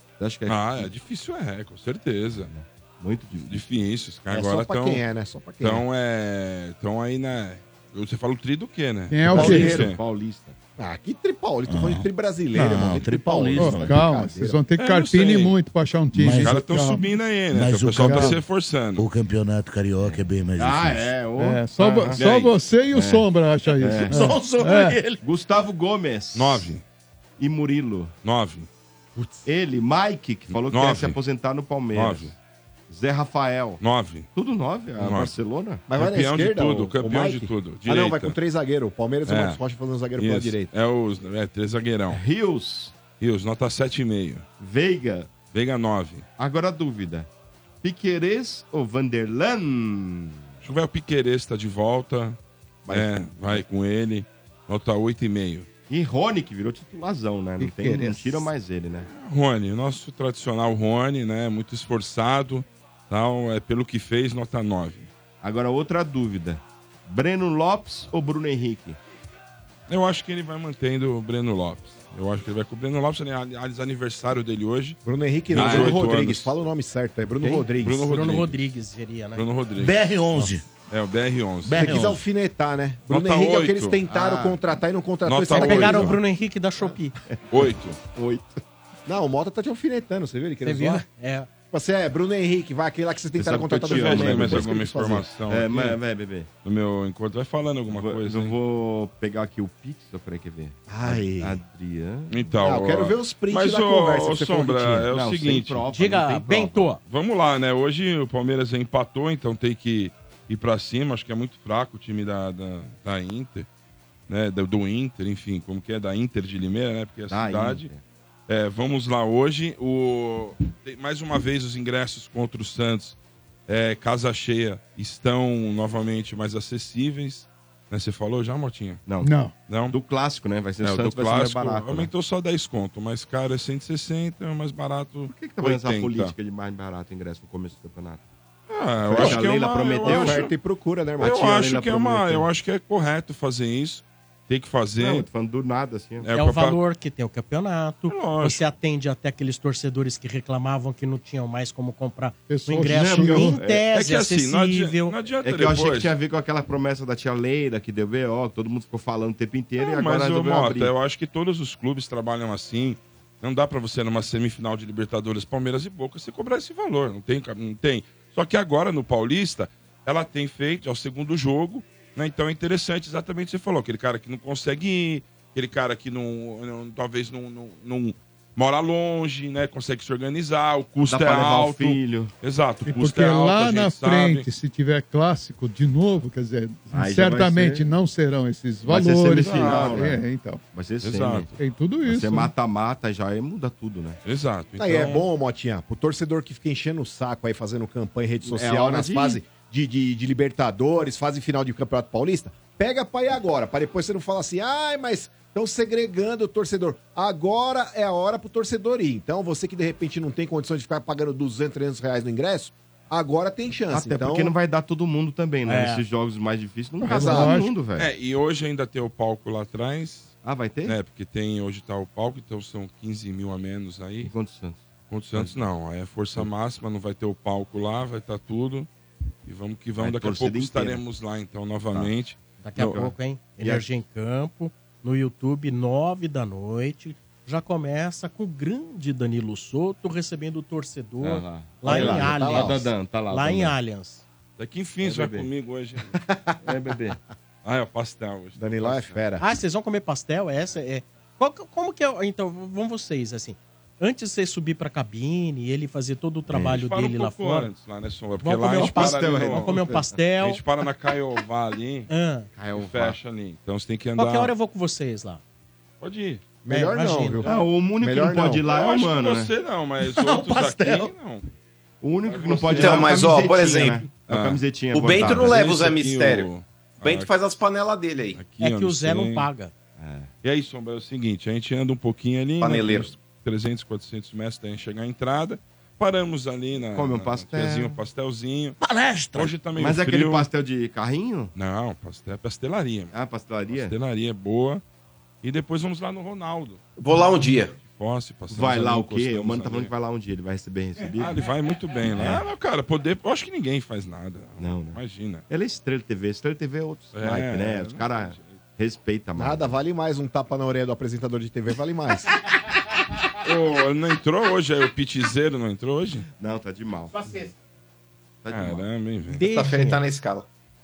Você acha que é Ah, é difícil é, com certeza. né? muito difícil? Difícil, os É caras só agora pra estão. quem é, né? Só pra quem é. Então é. Estão aí na. Você fala o tri do quê, né? Quem é o Paulista. quê? Paulista. Paulista. Ah, que tripaulista. Tô Ah. falando de tri brasileiro, Não, irmão. tri paulista, Ô, Isso, né? calma, vocês vão ter que É, não carpine sei. muito pra achar um time. Os hein? caras estão Calma. subindo aí, né? Mas Então o o pessoal tá cara- se reforçando. O campeonato carioca é bem mais Ah, difícil. é. ô. É, só, vo- Ah, só bem. você e É. o Sombra acha isso. É. Só o sobre É. ele. Gustavo Gomes. 9, E Murilo. 9, Ele, Mike, que falou que Nove. quer se aposentar no Palmeiras. Nove. Zé Rafael. 9. Tudo nove? A Nove. Barcelona? Mas vai na Campeão de esquerda, tudo, o- campeão o de Mike? tudo. Ah, não, vai com Direita. três zagueiros. O Palmeiras e o É. Marcos Rocha fazendo zagueiro pela Isso. direita. É os. É, três zagueirão. Rios. E os nota 7,5. Veiga. Veiga 9. Agora a dúvida. Piquerez ou Vanderlan? Acho que vai o Piqueires, tá de volta. Vai, é, vai com ele. Nota 8,5. E Rony, que virou titulazão, né? Não, tem, não tira mais ele, né? Rony, o nosso tradicional Rony, né? Muito esforçado. Tal, é, pelo que fez, nota 9. Agora, outra dúvida. Breno Lopes ou Bruno Henrique? Eu acho que ele vai mantendo o Breno Lopes. Eu acho que ele vai com o Breno Lopes, né? ali- aliás, aniversário dele hoje. Bruno Henrique não, Bruno 18 Rodrigues. Ah, anos. Fala o nome certo, é Bruno Quem? Rodrigues. Bruno Bruno Rodrigues. Rodrigues seria, né? Bruno Rodrigues. BR11. É, o BR11. Você quis alfinetar, né? Bruno Nota Henrique é o que oito. eles tentaram Ah. contratar e não contratou. Nota Esse cara oito. pegaram Pegaram o o Bruno... Bruno Henrique da Shopee. 8. Não, o Mota tá te alfinetando, você viu ele Você querendo viu? zoar? É. Você é Bruno Henrique, vai aquele lá que vocês tentaram sabe que eu contratar te do amo, Flamengo. né? mais Depois que alguma eles fazem. informação é, aqui mas, vai, bebê. no meu encontro? Vai falando alguma Vou- coisa. eu hein? vou pegar aqui o Pixel, peraí, quer ver? Ai. Adriano. Então, Ah, eu quero ó, ver os prints mas, da ô, conversa que ô, você falou Sombra, que tinha. é o Não, sem seguinte, prova, não Diga, tem prova. Bento. vamos lá, né? Hoje o Palmeiras empatou, então tem que ir pra cima. Acho que é muito fraco o time da, da, da Inter, né? Do, do Inter, enfim, como que é? Da Inter de Limeira, né? Porque é a Da cidade. Inter. É, vamos lá hoje. O... tem- mais uma vez os ingressos contra o Santos, é, casa cheia, estão novamente mais acessíveis. Né? Você falou já, Motinha? Não, Não. Não? do clássico, né? Vai ser É, o do Santos, vai ser mais clássico barato. né? aumentou só 10 conto. Mais caro é 160, mais barato. Por que, que tá fazendo essa 80? política de mais barato ingresso no começo do campeonato? Ah, Foi eu acho a que é Leila uma, prometeu, eu acho, Oferta e procura, né, irmão? eu tia acho Leila que é uma, prometeu. eu acho que é correto fazer isso. Tem que Não, eu fazer. tô falando do nada, assim. ó. É, pra- o valor que tem o campeonato. É lógico. Você atende até aqueles torcedores que reclamavam que não tinham mais como comprar o Pessoal ingresso. gêmeo. Em É- um É tese, que assim, não adi- acessível. não adianta, É que eu achei depois. que tinha a ver com aquela promessa da tia Leila, que deu B.O., que todo mundo ficou falando o tempo inteiro, e É, agora mas, ô, resolveu Mota, abrir. eu acho que todos os clubes trabalham assim. Não dá pra você, numa semifinal de Libertadores, Palmeiras e Boca, você cobrar esse valor. Não tem, cab- não tem. Só que agora, no Paulista, ela tem feito, é o segundo jogo, né? Então é interessante exatamente o que você falou. Aquele cara que não consegue ir, aquele cara que não, não- talvez não, não- não mora longe, né? Consegue se organizar, o custo Dá pra é levar o alto. filho. Exato, E o custo porque é alto, a lá gente na sabe. frente, se tiver clássico de novo, quer dizer, Aí já vai certamente ser- não serão esses Vai ser valores. semifinal, Ah, né? é, então. Vai ser Exato. sempre. Tem tudo isso. Você né? mata-mata, já aí muda tudo, né? Exato. Então, Aí é bom, Motinha, pro torcedor que fica enchendo o saco aí, fazendo campanha em rede É a social hora nas de- fases de, de, de Libertadores, fase final de Campeonato Paulista, pega pra ir agora, pra depois você não falar assim, ai, mas estão segregando o torcedor. Agora é a hora pro torcedor ir. Então, você que de repente não tem condição de ficar pagando 200, 300 reais no ingresso, agora tem chance. Até então, porque não vai dar todo mundo também, né? É. Esses jogos mais difíceis não vai Mas dar todo lógico. mundo, velho. É, e hoje ainda tem o palco lá atrás. Ah, vai ter? É, porque tem, hoje tá o palco, então são 15 mil a menos aí. Enquanto o Santos. Contra o Santos, não. Aí é força máxima, não vai ter o palco lá, vai estar tudo. E vamos que vamos. Vai Daqui a pouco torcida inteira. estaremos lá, então, novamente. Tá. Daqui a Não, pouco, hein? E Tá Energia em Campo, no YouTube, nove da noite. Já começa com o grande Danilo Soto recebendo o torcedor Ah, lá. lá. em Olha lá, tá lá, Allianz. Dadan, tá lá, Lá Dadan. em Allianz. Daqui, enfim, você vai bebê. comigo hoje. É, bebê. Ah, é o pastel hoje. Danilão é fera. Ah, vocês vão comer pastel? Essa é. Qual que- como que é. Então, vão vocês, assim. Antes de você subir pra cabine e ele fazer todo o A gente trabalho para dele um lá pouco fora. antes lá, né, Sombra? Porque Vão lá a comer, um gente para pastel, ali no- vão comer um A pastel. gente para na Caiová ali Ah, e fecha ali. Então você tem que andar... qualquer hora eu vou com vocês lá. Pode ir. Melhor É, não, imagino. viu? Ah, o único Melhor que não pode não. ir lá eu é o acho mano, que né? você não, mas outros pastel. aqui não. O único que não pode Então, ir lá mas, é ó, a por camisetinha, exemplo, né? É a ah, camisetinha o Bento botada. né? não leva o Esse Zé aqui, Mistério. O Bento Ah, faz as panelas dele aí. aqui, É eu que o não Zé não sei. paga. E aí, Sombra, é o seguinte, a gente anda um pouquinho ali, Paneleiro. né, uns 300, 400 metros até chegar à entrada, paramos ali na... Come um na- na pastel. tiazinha, um pastelzinho. Palestra! Hoje tá meio Mas é frio. aquele pastel de carrinho? Não, pastel, pastelaria. Ah, pastelaria? Pastelaria é boa. E depois vamos lá no Ronaldo. Vou lá um dia. Posse, pastel. Vai lá o quê? O mano tá falando que vai lá um dia, ele vai receber recebido. Ah, É, ele vai muito bem lá. Ah, não, cara, poder... Eu acho que ninguém faz nada. Não, né? Imagina. Ela é estrela TV, estrela TV é outro É, naipe, né? Os não caras respeitam mais. Nada vale mais um tapa na orelha do apresentador de TV, vale mais. Ô, não entrou hoje? Aí o pitizeiro não entrou hoje? Não, tá de mal. É. Tá de mal. Caramba, hein, velho. Sexta-feira ele Deixa. tá na escala.